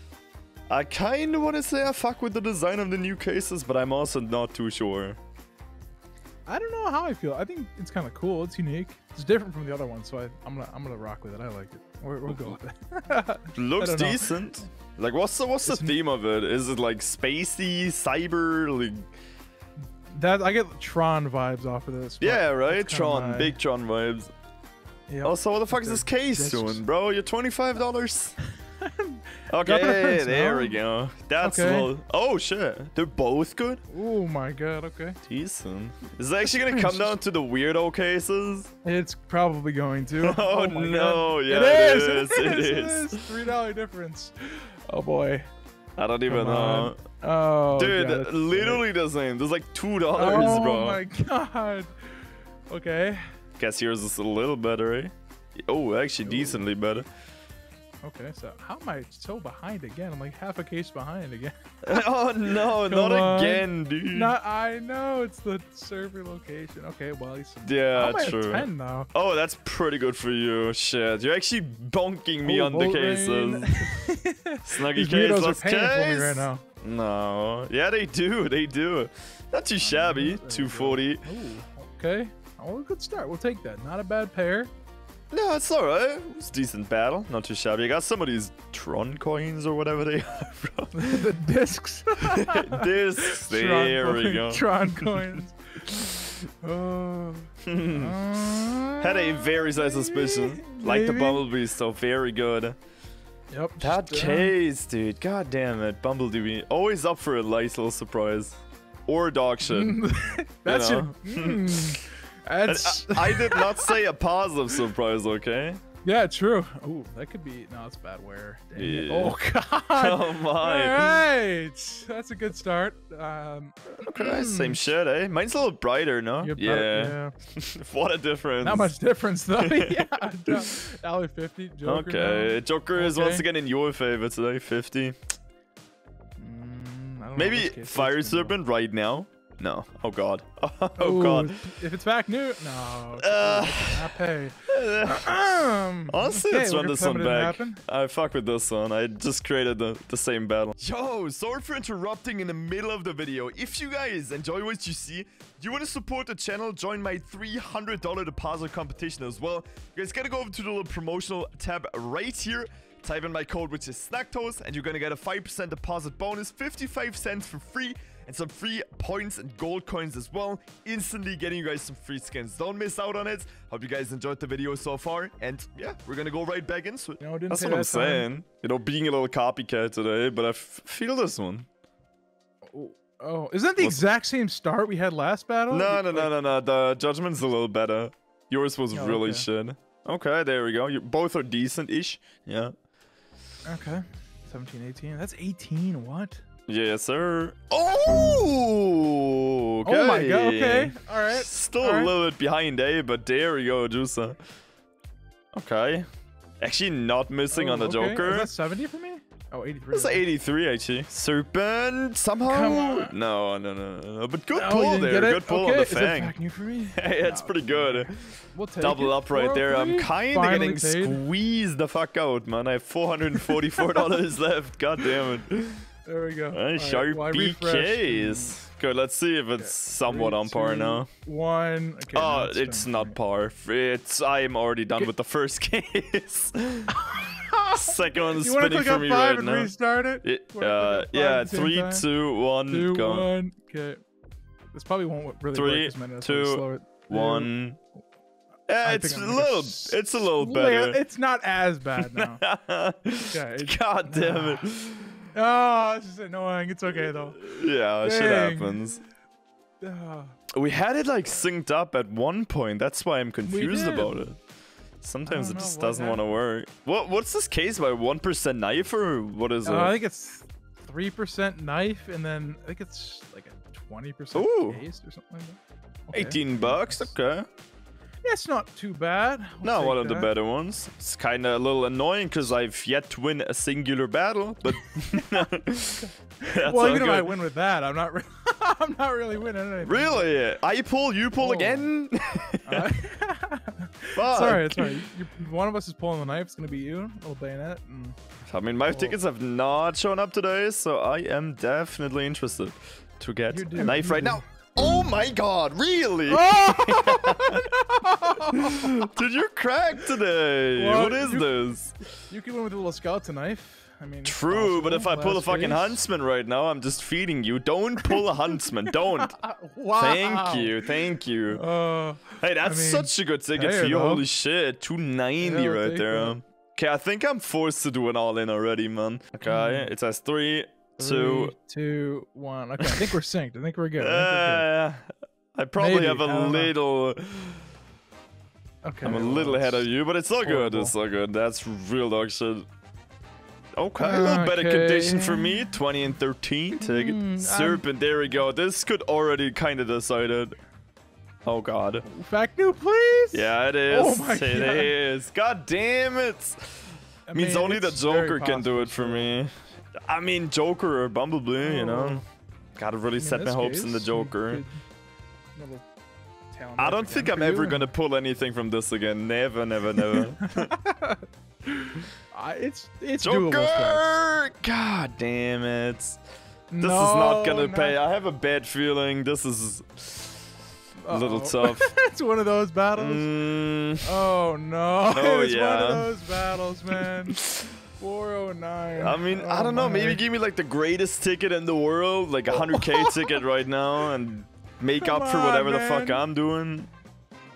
I kinda wanna say I fuck with the design of the new cases, but I'm also not too sure. I don't know how I feel. I think it's kind of cool. It's unique. It's different from the other one, so I, am gonna I'm gonna rock with it. I like it. we will go with it. Looks decent. Like, what's the what's the theme of it? Is it like spacey, cyber, like? That I get Tron vibes off of this. Yeah, right. Tron, my... big Tron vibes. Yep. Also, what the fuck is this case doing, bro? You're $25? okay, there we go. That's okay. Well, oh shit, they're both good. Oh my god, okay. Decent. Is it actually gonna come down to the weirdo cases? It's probably going to. Oh, oh no, god. yeah, it, it is. is. It is. It is. Three dollar difference. Oh boy. I don't even know. Oh, dude, god, literally the same. There's like two dollars, oh, bro. Oh my god. Okay. Guess yours is a little better, eh? Oh, actually Ooh. decently better. Okay, so how am I so behind again? I'm like half a case behind again. oh no, not on. again, dude. Not I know it's the server location. Okay, well he's yeah, true. 10 now. Oh, that's pretty good for you. Shit, you're actually bonking me on the cases. Snuggy case, let's case. For me right now. No, yeah, they do, they do. Not too shabby. 240. Ooh, okay. Oh, good start. We'll take that. Not a bad pair. No, it's alright. It was a decent battle. Not too shabby. I got some of these Tron coins or whatever they are, bro. the discs. discs. there we go. Tron coins. oh. Had a very high suspicion. Like the Bumblebee, so very good. Yep. That case, dude. God damn it. Bumblebee. Always up for a nice little surprise. Or dog shit. That's you know? your... Mm. That's... I, I did not say a positive surprise, okay? Yeah, true. Oh, that could be. No, it's bad wear. Yeah. Oh God. Oh my. All right, that's a good start. Um, okay, same shit, eh? Mine's a little brighter, no? Yeah. yeah. what a difference. Not much difference though. yeah. Alley 50. Joker okay. Joker okay. is once again in your favor today. 50. Mm, Maybe Fire Serpent right now. No. Oh god. Oh Ooh, god. If it's back new, no. Uh, not pay. Honestly, okay, let's run this one back. I fuck with this one. I just created the, the same battle. Yo, sorry for interrupting in the middle of the video. If you guys enjoy what you see, do you want to support the channel, join my $300 deposit competition as well. You guys gotta go over to the little promotional tab right here. Type in my code, which is SNUGTOES, and you're gonna get a 5% deposit bonus, 55 cents for free and some free points and gold coins as well. Instantly getting you guys some free skins. Don't miss out on it. Hope you guys enjoyed the video so far. And yeah, we're gonna go right back into it. No, That's what that I'm saying. You know, being a little copycat today, but I feel this one. Oh, oh, isn't that the What's exact same start we had last battle? No, no, no, no, no. The judgment's a little better. Yours was oh, really okay. shit. Okay, there we go. You both are decent-ish. Yeah. Okay. 17, 18. That's 18. What? Yes, sir. Oh! God, okay. Alright. Still All a little bit behind, eh? But there we go, Juicer. Okay. Actually not missing oh, on the okay. Joker. Is that 70 for me? Oh, 83. That's 83, actually. Serpent, somehow? No, no, no, no. But good no, pull there. Good pull okay. on the Fang. Is new for me? hey, it's no, pretty good. We'll Double up right there. I'm kind of getting paid. squeezed the fuck out, man. I have $444 left. God damn it. There we go. Uh, sharp right, BKs. Good, let's see if it's okay. somewhat Three, on par two, now. One. Okay, oh, it's, it's not par. It's I'm already done okay. with the first case. Second one's you spinning for me right and now. Restart it. it uh, yeah, three, time? two, one, two, go. One. Okay. This probably won't really three, work as many. Two, one. Yeah, it's a little, it's a little better. It's not as bad now. okay, God damn it. Oh, this is annoying. It's okay though. Yeah, shit happens. Ah. We had it like synced up at one point. That's why I'm confused about it. Sometimes it just doesn't want to work. What What's this case by? One percent knife or what is Uh, I think it's three percent knife, and then I think it's like a twenty percent case or something like that. Okay, 18 bucks. Okay. It's not too bad. I'll No, one of the better ones. It's kind of a little annoying because I've yet to win a singular battle, but well, even if I win with that, I'm not. Re- I'm not really winning anything. Really? I pull, you pull Oh. again? Uh, sorry, alright. You, one of us is pulling the knife. It's gonna be you, little bayonet. And... I mean, my Oh. tickets have not shown up today, so I am definitely interested to get a knife right now. Oh my god, really? Oh, Did you crack today? Well, what is you- this? you can win with a little skeleton knife. I mean, True, but if I pull a fucking huntsman right now, I'm just feeding you. Don't pull a huntsman. Don't. Wow. Thank you, thank you. Uh, Hey, that's mean, such a good ticket for you. though. Holy shit, 290 Yeah, right there. that. Okay, I think I'm forced to do an all in already, man. Okay, Mm. it says three, two. three, two, one. Okay, I think we're synced. I think we're good. I think we're Uh, I probably Maybe, have a don't know. Okay, I'm a little ahead of you, but it's all good. It's all good. That's real dog shit. Okay, a little better condition for me. 20 and 13. Take it. Mm, I'm- there we go. This could already kind of decide it. Oh god. Fact new, please. Yeah, it is. Oh my It God. is. God damn it. I Means only the Joker can do it for me. I mean, Joker or Bumblebee, you know. Oh. Gotta really I mean, set my hopes in the case, Joker. Could- I don't think I'm ever you. gonna pull anything from this again. Never, never, never. I- it's it's doable. Joker! God damn it. This no, is not gonna not- pay. I have a bad feeling this is a little Uh-oh. tough. it's one of those battles. Mm, Oh no! Oh, it's one of those battles, man. 409. I mean, I Oh, don't know. my. Maybe give me like the greatest ticket in the world, like a 100k ticket right now, and make Come up for on, whatever the fuck. I'm doing.